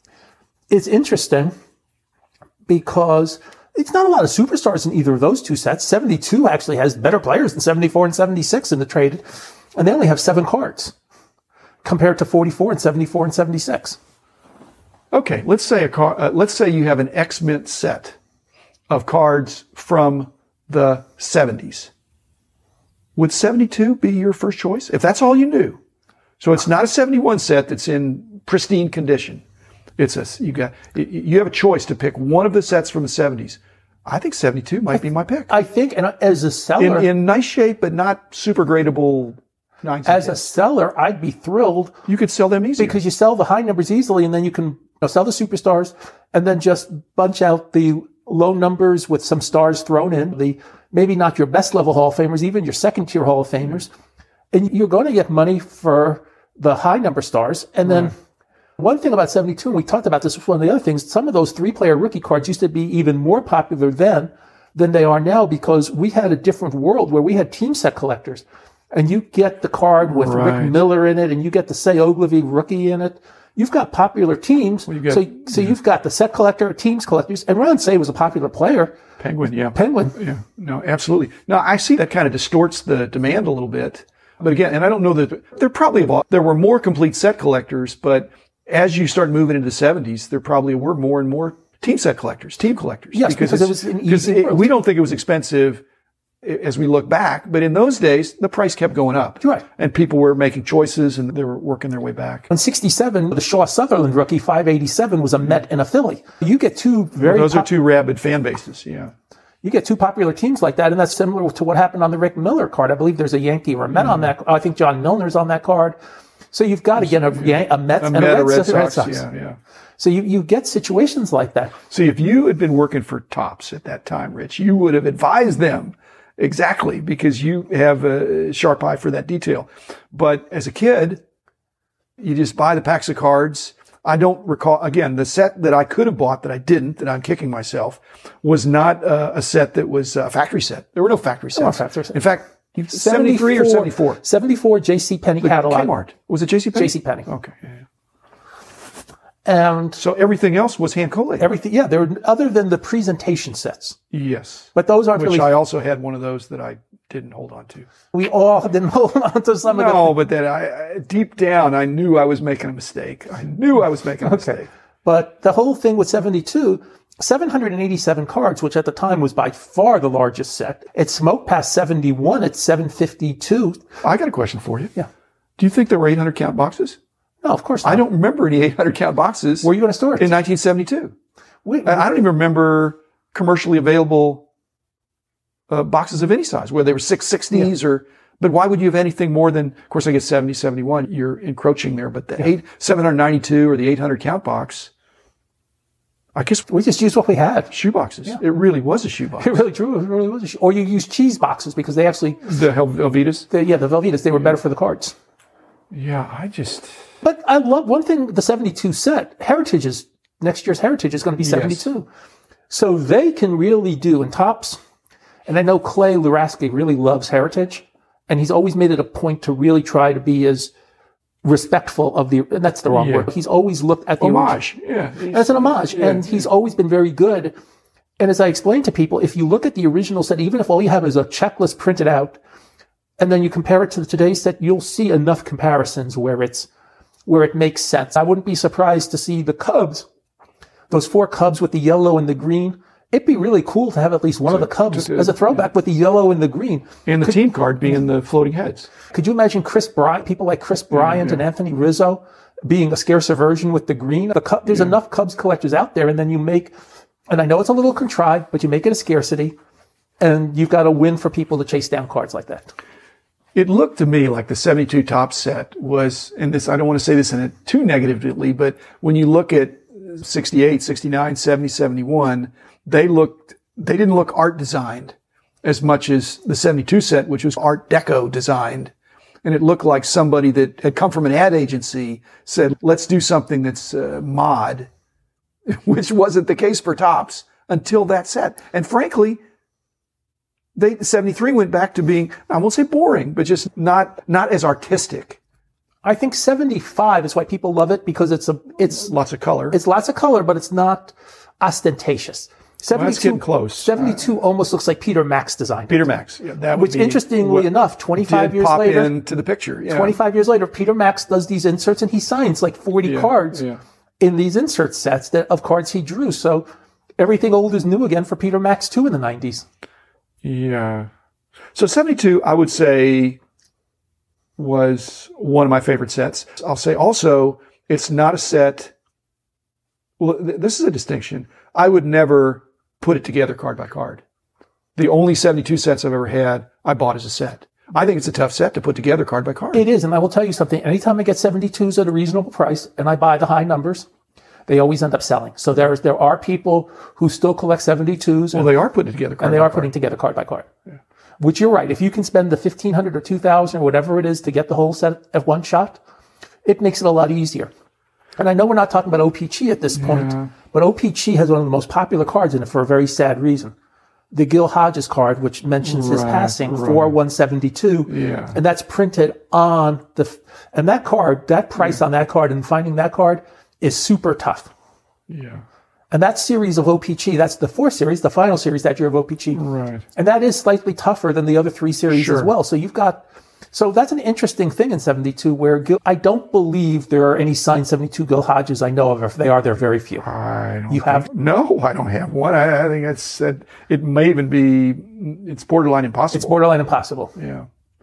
it's interesting because it's not a lot of superstars in either of those two sets. 72 actually has better players than 74 and 76 in the traded, and they only have seven cards compared to 44 and 74 and 76. Okay, let's say a car. Uh, let's say you have an X Mint set of cards from the '70s. Would '72 be your first choice if that's all you knew? So it's not a '71 set that's in pristine condition. It's a you got y- y- you have a choice to pick one of the sets from the '70s. I think '72 might be my pick. I think, and as a seller, In, in nice shape, but not super gradable. Nines and as a tens. seller, I'd be thrilled you could sell them easy. because you sell the high numbers easily and then you can you know, sell the superstars and then just bunch out the low numbers with some stars thrown in, the maybe not your best level Hall of Famers, even your second tier Hall of Famers. And you're going to get money for the high number stars. And then one thing about 72, and we talked about this was one of the other things, some of those three player rookie cards used to be even more popular then than they are now because we had a different world where we had team set collectors. And you get the card with Right. Rick Miller in it, and you get the Say Ogilvie rookie in it. You've got popular teams. got- so so you've got the set collector, teams collectors, and Ron Say was a popular player. Penguin, yeah. Penguin. Yeah, no, absolutely. Now I see that kind of distorts the demand a little bit, but again, and I don't know that there probably have- there were more complete set collectors, but as you start moving into the seventies, there probably were more and more team set collectors, team collectors. Yes, because it was an because easy it- we don't think it was expensive i- as we look back, but in those days the price kept going up, Right. And people were making choices and they were working their way back. In 67, the Shaw Sutherland rookie, 587, was a Met and a Philly. You get two very Those pop- are two rabid fan bases. Yeah, you get two popular teams like that, and that's similar to what happened on the Rick Miller card. I believe there's a Yankee or a Met Mm-hmm. on that. I think John Milner's on that card. So you've got again a, Yan- a Mets and Meta, a Red, Sox, Red Sox. Yeah, yeah. So you, you get situations like that. See, if you had been working for Tops at that time, Rich, you would have advised them exactly because you have a sharp eye for that detail. But as a kid, you just buy the packs of cards. I don't recall, again, the set that I could have bought that I didn't, that I'm kicking myself, was not uh, a set that was a factory set. There were no factory sets. factory sets. In fact, 73 or 74. 74 J.C. Penney catalog, Kmart. Was it JCPenney? JCPenney. Okay. yeah, yeah. and So everything else was hand collated. everything. Yeah, there were other than the presentation sets, yes. but those aren't Which really. I also had one of those that I didn't hold on to. we all didn't hold on to some of them. No, but then I, I deep down, I knew I was making a mistake. I knew I was making a mistake. But the whole thing with 72, 787 cards, which at the time was by far the largest set, it smoked past 71 at 752. I got a question for you. Yeah. Do you think there were 800 count boxes? No, of course not. I don't remember any 800 count boxes Were you in a store? in 1972. We- I I don't even remember commercially available uh, boxes of any size, whether they were 660s or, but why would you have anything more than, of course, I guess 70, 71, you're encroaching there, but the eight, 792 or the 800 count box, I guess we just used what we had. shoe boxes. It really was a shoe box. It really true. It really was. a sh- Or you used cheese boxes because they actually, The Hel- Helvetas. they, yeah, the Velvetas, they were better for the cards. Yeah, I just But I love one thing, the 72 set, Heritage is, next year's Heritage is going to be 72. So they can really do, and Tops, and I know Clay Luraski really loves heritage, and he's always made it a point to really try to be as respectful of the, and that's the wrong Yeah. word. He's always looked at the original- Homage. Yeah. as an homage. and he's always been very good. And as I explained to people, if you look at the original set, even if all you have is a checklist printed out, and then you compare it to today's set, you'll see enough comparisons where it's where it makes sense. I wouldn't be surprised to see the Cubs, those four Cubs with the yellow and the green. It'd be really cool to have at least one of the Cubs just a- as a throwback with the yellow and the green. And the team card being the floating heads. Could you imagine Chris Bryant, people like Chris Bryant and Anthony Rizzo being a scarcer version with the green? The Cub, there's enough Cubs collectors out there, and then you make, and I know it's a little contrived, but you make it a scarcity, and you've got a win for people to chase down cards like that. It looked to me like the 72 top set was, and this, I don't want to say this in a too negatively, but when you look at 68, 69, 70, 71, they looked, they didn't look art designed as much as the 72 set, which was art deco designed. And it looked like somebody that had come from an ad agency said, let's do something that's uh, mod, which wasn't the case for tops until that set. And frankly, they 73 went back to being I won't say boring, but just not not as artistic. I think 75 is why people love it because it's a it's Lots of color. it's lots of color, but it's not ostentatious. 72, that's getting close. Uh, 72 almost looks like Peter Max design. Peter Max. Yeah, that Which would be what interestingly enough, 25 did years pop later, into the picture. Yeah. 25 years later, Peter Max does these inserts and he signs like 40 cards yeah. in these insert sets that of cards he drew. So everything old is new again for Peter Max too in the 90s. Yeah. So 72, I would say, was one of my favorite sets. I'll say also, it's not a set. Well, th- this is a distinction. I would never put it together card by card. The only 72 sets I've ever had, I bought as a set. I think it's a tough set to put together card by card. It is, and I will tell you something. Anytime I get 72s at a reasonable price and I buy the high numbers, they always end up selling. So there's there are people who still collect 72s well, and they are putting it together card and they by are card. putting together card by card. Which you're right. If you can spend the 1500 or 2000 or whatever it is to get the whole set at one shot, it makes it a lot easier. And I know we're not talking about OPG at this point, but OPG has one of the most popular cards in it for a very sad reason. The Gil Hodges card, which mentions his passing for 172. Yeah. And that's printed on the, f- and that card, that price on that card and finding that card is super tough. Yeah. And that series of OPG, that's the fourth series, the final series that year of OPG. Right. And that is slightly tougher than the other three series as Sure. well. So you've got, so that's an interesting thing in 72 where Gil, I don't believe there are any signed 72 Gil Hodges I know of. If they are, there are very few. I don't You have, No, I don't have one. I, I think that's that. It may even be it's borderline it's impossible. borderline impossible. yeah,